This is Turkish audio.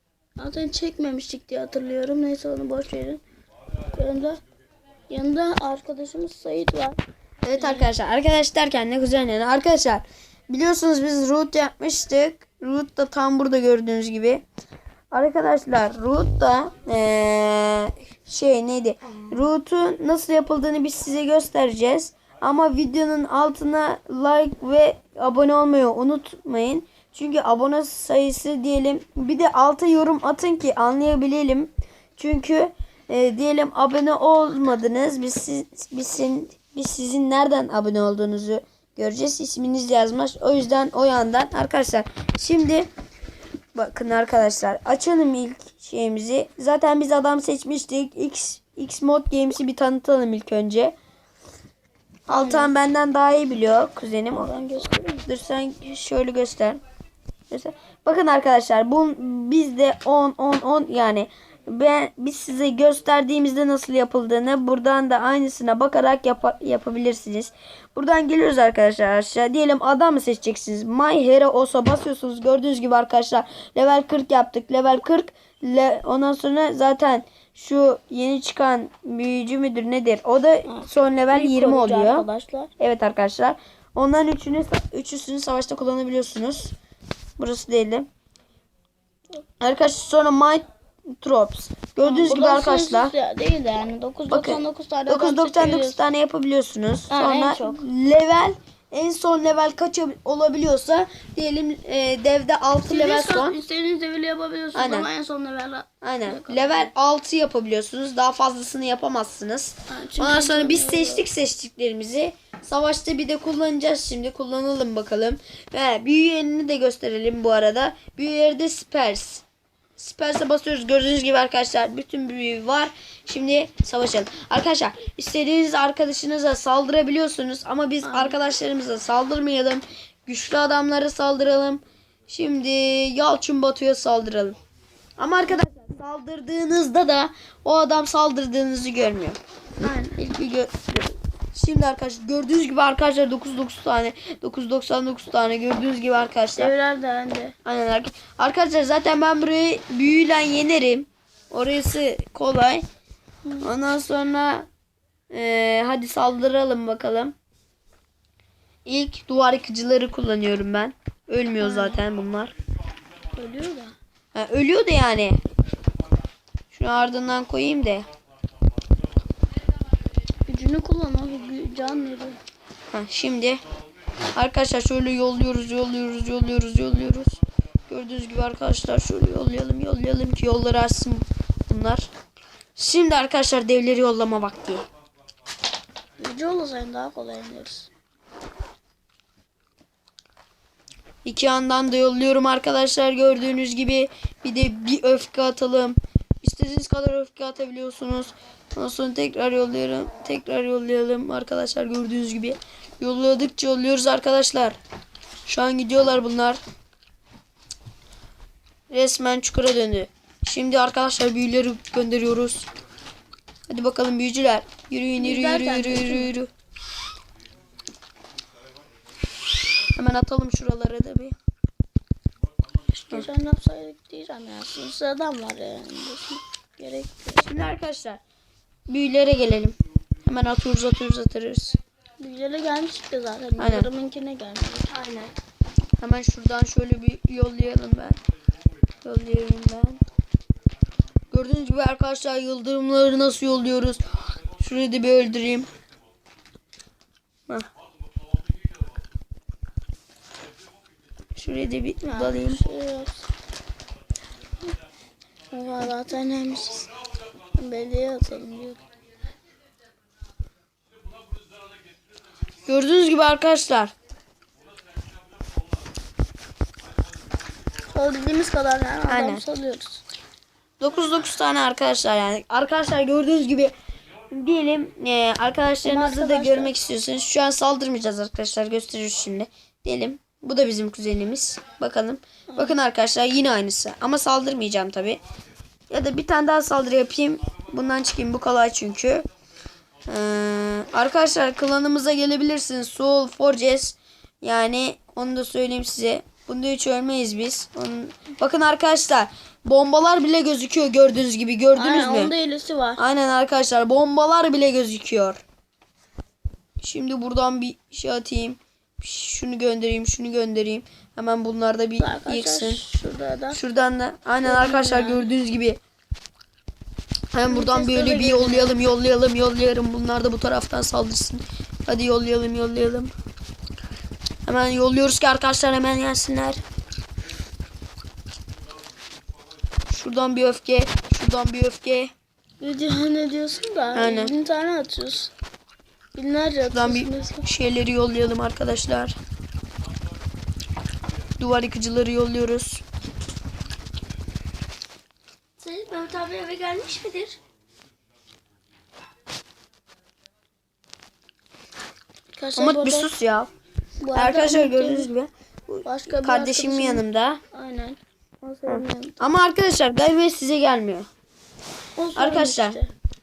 Zaten çekmemiştik diye hatırlıyorum. Neyse onu boş verin. Yanında, yanında arkadaşımız Sait var. Evet arkadaşlar. Arkadaş derken ne güzel yani. Arkadaşlar biliyorsunuz biz root yapmıştık. Root da tam burada gördüğünüz gibi. Arkadaşlar root da eee, şey neydi? Root'u nasıl yapıldığını biz size göstereceğiz. Ama videonun altına like ve abone olmayı unutmayın. Çünkü abone sayısı diyelim bir de alta yorum atın ki anlayabilelim. Çünkü e, diyelim abone olmadınız. Biz, siz, biz, sizin, biz sizin nereden abone olduğunuzu göreceğiz. İsminiz yazmaz. O yüzden o yandan arkadaşlar. Şimdi bakın arkadaşlar açalım ilk şeyimizi. Zaten biz adam seçmiştik. X X mod games'i bir tanıtalım ilk önce. Altan benden daha iyi biliyor kuzenim. Ben göstereyim. Dur sen şöyle göster. Göster. Bakın arkadaşlar bu bizde 10 10 10 yani ben biz size gösterdiğimizde nasıl yapıldığını buradan da aynısına bakarak yapa- yapabilirsiniz. Buradan geliyoruz arkadaşlar aşağı. Diyelim adam mı seçeceksiniz? My Hero olsa basıyorsunuz. Gördüğünüz gibi arkadaşlar level 40 yaptık. Level 40 le, ondan sonra zaten şu yeni çıkan büyücü müdür nedir? O da son level Büyük 20 koruyucu oluyor. Arkadaşlar. Evet arkadaşlar. Onların üçünü, üçüsünü savaşta kullanabiliyorsunuz. Burası değil de. Arkadaşlar sonra My Troops. Gördüğünüz gibi Burada arkadaşlar. Değil de yani 999 tane adam 999 seçebiliyoruz. tane yapabiliyorsunuz. Ha, Sonra level en son level kaç olabiliyorsa diyelim e, devde 6 level İstediğiniz, son. istediğiniz level yapabiliyorsunuz Aynen. ama en son level Aynen. Level 6 yapabiliyorsunuz. Daha fazlasını yapamazsınız. Çünkü Ondan sonra biz seçtik seçtiklerimizi. Savaşta bir de kullanacağız şimdi. Kullanalım bakalım. Ve büyü yerini de gösterelim bu arada. Büyü yeri de Spers. Spers'e basıyoruz. Gördüğünüz gibi arkadaşlar bütün büyü var. Şimdi savaşalım. Arkadaşlar istediğiniz arkadaşınıza saldırabiliyorsunuz. Ama biz arkadaşlarımıza saldırmayalım. Güçlü adamlara saldıralım. Şimdi Yalçın Batu'ya saldıralım. Ama arkadaşlar saldırdığınızda da o adam saldırdığınızı görmüyor. Aynen. İlk bir gö- Şimdi arkadaşlar gördüğünüz gibi arkadaşlar 99 tane 999 tane gördüğünüz gibi arkadaşlar. Devler de bende. Aynen arka- arkadaşlar zaten ben burayı büyüyle yenerim. Orası kolay. Ondan sonra eee, hadi saldıralım bakalım. İlk duvar yıkıcıları kullanıyorum ben. Ölmüyor zaten bunlar. Ölüyor da. Ha, ölüyor da yani. Şunu ardından koyayım da. Gücünü kullan abi. Can veriyor. Ha, şimdi arkadaşlar şöyle yolluyoruz, yolluyoruz, yolluyoruz, yolluyoruz. Gördüğünüz gibi arkadaşlar şöyle yollayalım, yollayalım ki yolları açsın bunlar. Şimdi arkadaşlar devleri yollama vakti. Gücü olsaydı daha kolay ineriz. İki yandan da yolluyorum arkadaşlar gördüğünüz gibi. Bir de bir öfke atalım. İstediğiniz kadar öfke atabiliyorsunuz. Ondan sonra tekrar yolluyorum. Tekrar yollayalım arkadaşlar gördüğünüz gibi. Yolladıkça yolluyoruz arkadaşlar. Şu an gidiyorlar bunlar. Resmen çukura döndü. Şimdi arkadaşlar büyüleri gönderiyoruz. Hadi bakalım büyücüler. Yürüyün yürü yürü yürü yürü yürü. Hemen atalım şuralara da bir. Geçen yapsaydık diyeceğim ya. Sınırsız adam var yani. Gerek yok. Şimdi arkadaşlar büyülere gelelim. Hemen atıyoruz atıyoruz atıyoruz. Büyülere gelmiştik de zaten. Aynen. Yarımınkine gelmedik. Aynen. Hemen şuradan şöyle bir yollayalım ben. Yollayayım ben. Gördüğünüz gibi arkadaşlar yıldırımları nasıl yolluyoruz. Şurayı da bir öldüreyim. Hah. Şurayı da bir dalayım. Şey. Oha zaten neymişiz. Belediye atalım diyor. Gördüğünüz gibi arkadaşlar. Salabildiğimiz kadar yani adam Aynen. salıyoruz. 9-9 tane arkadaşlar yani. Arkadaşlar gördüğünüz gibi diyelim e, arkadaşlarınızı da Arkadaşlar- görmek istiyorsanız şu an saldırmayacağız arkadaşlar gösteririz şimdi. Diyelim bu da bizim kuzenimiz. Bakalım. Bakın arkadaşlar yine aynısı ama saldırmayacağım tabi. Ya da bir tane daha saldırı yapayım. Bundan çıkayım bu kolay çünkü. Ee, arkadaşlar klanımıza gelebilirsiniz. Soul Forges yani Onu da söyleyeyim size. Bunda hiç ölmeyiz biz. Onun... Bakın arkadaşlar bombalar bile gözüküyor gördüğünüz gibi. Gördünüz Aynen mü? onda hilesi var. Aynen arkadaşlar bombalar bile gözüküyor. Şimdi buradan bir şey atayım. Şunu göndereyim, şunu göndereyim. Hemen bunlar da bir Arkadaşlar yıksın. şurada da. Şuradan da aynen arkadaşlar ya. gördüğünüz gibi. Hemen buradan böyle bir yollayalım, yollayalım, yollayalım. Bunlar da bu taraftan saldırsın. Hadi yollayalım, yollayalım. Hemen yolluyoruz ki arkadaşlar hemen gelsinler. Şuradan bir öfke, şuradan bir öfke. Ne, diyor, ne diyorsun da? Aynen. Bin tane atıyorsun. Binlerce atıyorsun. bir şeyleri yollayalım arkadaşlar. Duvar yıkıcıları yolluyoruz. Senin Mehmet abi eve gelmiş midir? Arkadaşlar Ama bir sus ya. bu Arkadaşlar gördüğünüz gibi Başka bir kardeşim yanımda. Aynen. Ama arkadaşlar galiba size gelmiyor. Arkadaşlar işte.